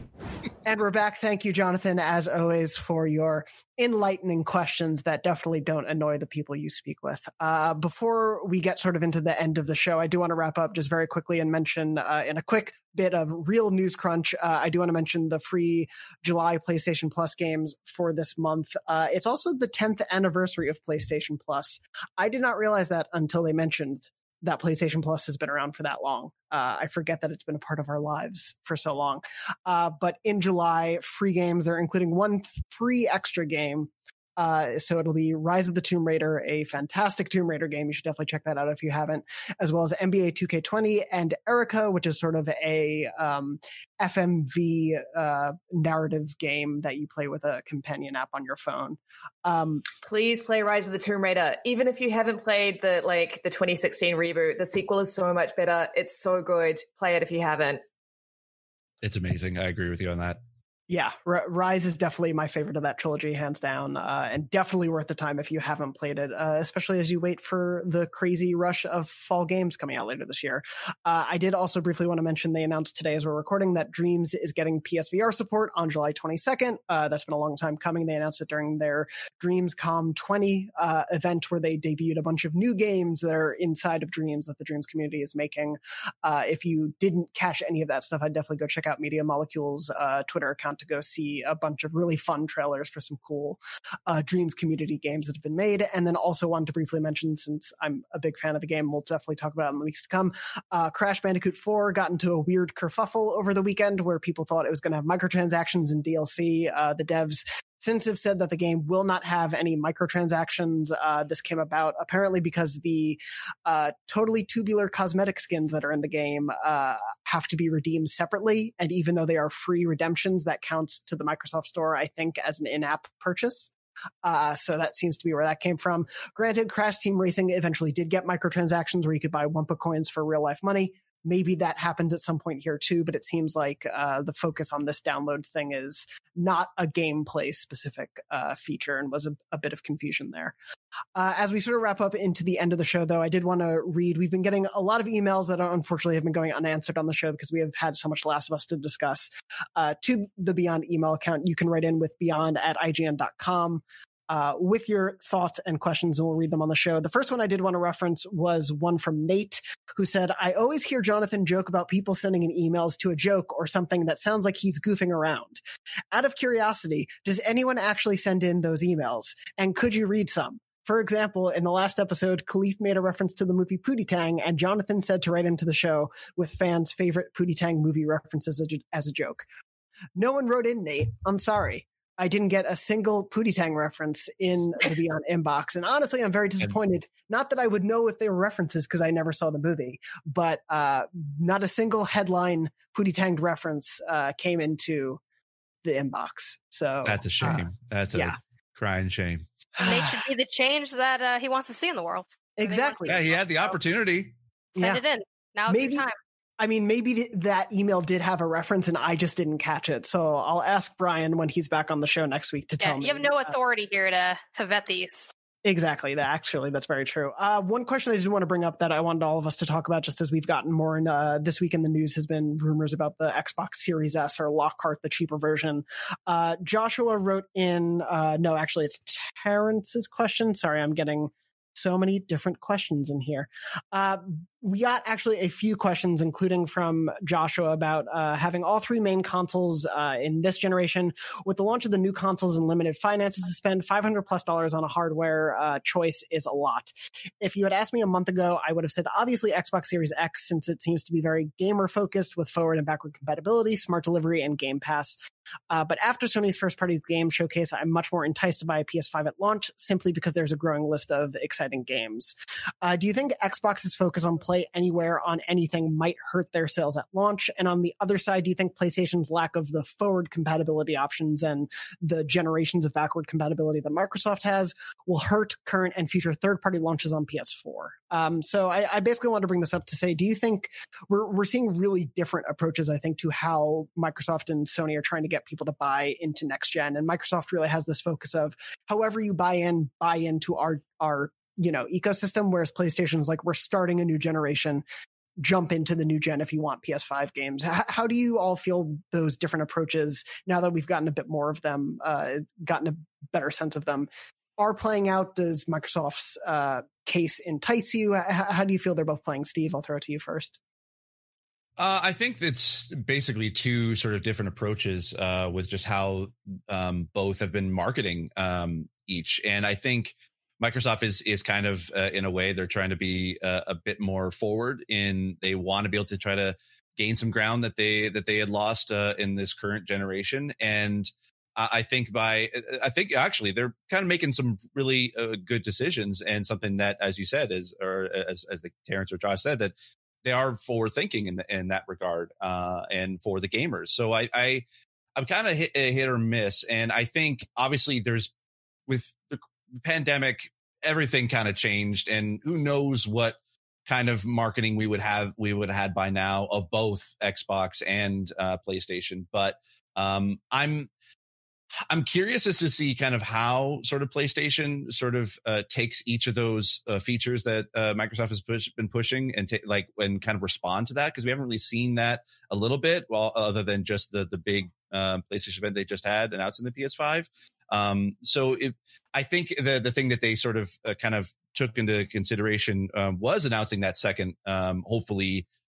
And we're back. Thank you, Jonathan, as always, for your enlightening questions that definitely don't annoy the people you speak with. Uh, before we get sort of into the end of the show, I do want to wrap up just very quickly and mention uh, in a quick bit of real news crunch, uh, I do want to mention the free July PlayStation Plus games for this month. Uh, it's also the 10th anniversary of PlayStation Plus. I did not realize that until they mentioned that PlayStation Plus has been around for that long. Uh, I forget that it's been a part of our lives for so long. Uh, but in July, free games, they're including one free extra game. Uh, so it'll be Rise of the Tomb Raider, a fantastic Tomb Raider game. You should definitely check that out if you haven't, as well as NBA 2K20 and Erica, which is sort of a um, FMV uh, narrative game that you play with a companion app on your phone. Um, Please play Rise of the Tomb Raider. Even if you haven't played the like the 2016 reboot, the sequel is so much better. It's so good. Play it if you haven't. It's amazing. I agree with you on that. Yeah, R- Rise is definitely my favorite of that trilogy, hands down, uh, and definitely worth the time if you haven't played it, uh, especially as you wait for the crazy rush of fall games coming out later this year. Uh, I did also briefly want to mention they announced today as we're recording that Dreams is getting PSVR support on July 22nd. Uh, that's been a long time coming. They announced it during their Dreamscom 20 uh, event where they debuted a bunch of new games that are inside of Dreams that the Dreams community is making. Uh, if you didn't catch any of that stuff, I'd definitely go check out Media Molecules' Twitter account to go see a bunch of really fun trailers for some cool uh, Dreams community games that have been made. And then also wanted to briefly mention, since I'm a big fan of the game, we'll definitely talk about it in the weeks to come. Uh, Crash Bandicoot 4 got into a weird kerfuffle over the weekend where people thought it was going to have microtransactions and DLC. Uh, the devs since have said that the game will not have any microtransactions. Uh, this came about apparently because the uh, totally tubular cosmetic skins that are in the game uh, have to be redeemed separately. And even though they are free redemptions, that counts to the Microsoft Store, I think, as an in app purchase. Uh, so that seems to be where that came from. Granted, Crash Team Racing eventually did get microtransactions where you could buy Wumpa coins for real life money. Maybe that happens at some point here too, but it seems like uh, the focus on this download thing is not a gameplay specific uh, feature and was a, a, bit of confusion there. Uh, as we sort of wrap up into the end of the show, though, I did want to read. We've been getting a lot of emails that unfortunately have been going unanswered on the show because we have had so much Last of Us to discuss. Uh, to the Beyond email account, you can write in with beyond at ign.com uh, with your thoughts and questions, and we'll read them on the show. The first one I did want to reference was one from Nate, who said, I always hear Jonathan joke about people sending in emails to a joke or something that sounds like he's goofing around. Out of curiosity, does anyone actually send in those emails? And could you read some? For example, in the last episode, Khalif made a reference to the movie Pootie Tang, and Jonathan said to write into the show with fans' favorite Pootie Tang movie references as a, as a joke. No one wrote in, Nate. I'm sorry. I didn't get a single Pootie Tang reference in the Beyond inbox. And honestly, I'm very disappointed. Not that I would know if they were references because I never saw the movie, but uh, not a single headline Pootie Tang reference uh, came into the inbox. So that's a uh, shame. Uh, that's a yeah. crying shame. They should be the change that uh, he wants to see in the world. Exactly. Yeah, he had the opportunity. Send yeah. it in. Now maybe, time. I mean, maybe th- that email did have a reference and I just didn't catch it. So I'll ask Brian when he's back on the show next week to yeah, tell me. You have no authority here to to vet these. Exactly. That actually, that's very true. Uh, one question I did want to bring up that I wanted all of us to talk about, just as we've gotten more in uh, this week in the news, has been rumors about the Xbox Series S or Lockhart, the cheaper version. Uh, Joshua wrote in, uh, no, actually, it's Terrence's question. Sorry, I'm getting so many different questions in here. We got actually a few questions, including from Joshua about uh, having all three main consoles uh, in this generation. With the launch of the new consoles and limited finances to spend 500 plus dollars on a hardware uh, choice is a lot. If you had asked me a month ago, I would have said obviously Xbox Series X, since it seems to be very gamer focused with forward and backward compatibility, smart delivery, and Game Pass. Uh, but after Sony's first party game showcase, I'm much more enticed to buy a PS5 at launch simply because there's a growing list of exciting games. Uh, do you think Xbox's focus on play anywhere on anything might hurt their sales at launch? And on the other side, do you think PlayStation's lack of the forward compatibility options and the generations of backward compatibility that Microsoft has will hurt current and future third party launches on PS4? Um, so I, I, basically want to bring this up to say, do you think we're, we're seeing really different approaches, I think, to how Microsoft and Sony are trying to get people to buy into next gen? And Microsoft really has this focus of however you buy in, buy into our, our you know ecosystem whereas playstation's like we're starting a new generation. Jump into the new gen if you want ps5 games. H- how do you all feel those different approaches now that we've gotten a bit more of them uh, gotten a better sense of them are playing out? Does microsoft's uh, case entice you? H- how do you feel they're both playing? Steve i'll throw it to you first. Uh, I think it's basically two sort of different approaches uh, with just how um, both have been marketing um, each, and I think Microsoft is is kind of uh, in a way they're trying to be uh, a bit more forward in they want to be able to try to gain some ground that they that they had lost uh, in this current generation. And I think by uh, I think actually they're kind of making some really uh, good decisions and something that as you said is or as as the Terrence or Josh said that they are forward thinking in the, in that regard uh, and for the gamers. So I I I'm kind of hit, hit or miss. And I think obviously there's with the pandemic, everything kind of changed, and who knows what kind of marketing we would have we would have had by now of both Xbox and uh, PlayStation. But um, I'm I'm curious as to see kind of how sort of PlayStation sort of uh, takes each of those uh, features that uh, Microsoft has push, been pushing and ta- like and kind of respond to that because we haven't really seen that a little bit, well, other than just the the big um, PlayStation event they just had announcing the PS5. Um, so it, I think the the thing that they sort of uh, kind of took into consideration um, was announcing that second, um, hopefully